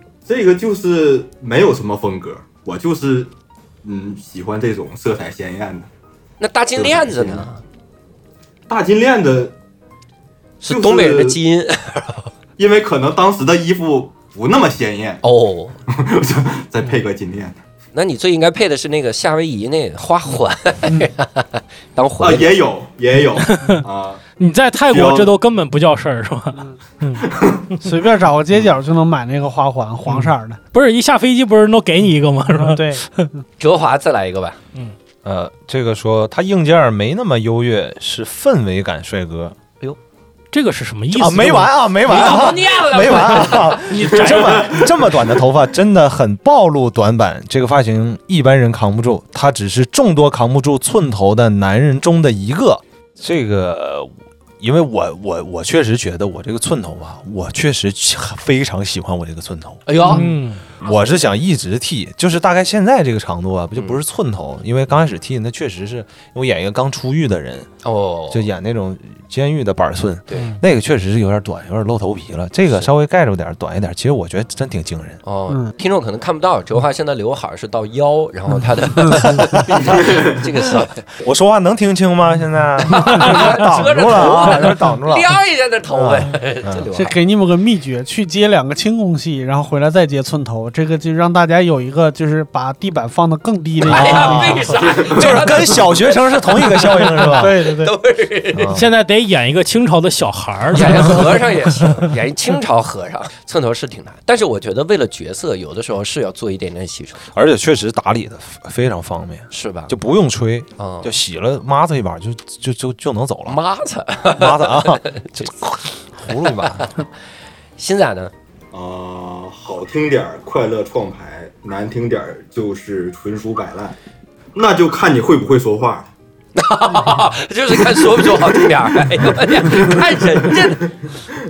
这个就是没有什么风格，我就是嗯喜欢这种色彩鲜艳的那大金链子呢？大金链子，是东北人的基因因为可能当时的衣服不那么鲜艳， 哦。再配个金链那你最应该配的是那个夏威夷那花环， 当啊，环、也有也有啊，你在泰行国这都根本不叫事儿是吧？随便找个街角就能买那个花环，黄色儿的。嗯不是一下飞机不是都给你一个吗？是吧？对，哲华再来一个吧。呃，这个说他硬件没那么优越，是氛围感帅哥这个是什么意思？啊，没完啊，没完啊，念了没完啊！这么这么短的头发真的很暴露短板，这个发型一般人扛不住，他只是众多扛不住寸头的男人中的一个。这个，因为我我我确实觉得我这个寸头啊，我确实非常喜欢我这个寸头，哎呦，嗯，我是想一直剃，就是大概现在这个长度啊，不就嗯不是寸头，因为刚开始剃那确实是因为我演一个刚出狱的人，哦，就演那种监狱的板儿寸，对，那个确实是有点短，有点露头皮了。这个是稍微盖着点儿，短一点儿，其实我觉得真挺惊人。哦，嗯听众可能看不到，哲华现在刘海是到腰，然后他的 这个是 我说话能听清吗？现在 挡遮着住了头啊，发 有点挡住了。撩一下的头发，这刘这海给你们个秘诀，去接两个轻功戏，然后回来再接寸头，这个就让大家有一个就是把地板放得更低的一哎呀，个为啥就是跟小学生是同一啊个效应，是吧？对对对，哦都是啊现在得演一个清朝的小孩儿， 演一和尚也是，演一清朝和尚，寸头是挺难，但是我觉得为了角色，有的时候是要做一点点牺牲， 而且确实打理的非常方便，是吧？就不用吹，啊就，洗了抹子一把就就就就能走了，妈擦，抹子啊，就 葫芦一 把。新仔呢？ 啊，好听点儿快乐创牌，难听点儿就是纯属摆烂，那就看你会不会说话。就是看说不说好听点儿。 哎呦我天，看人家的。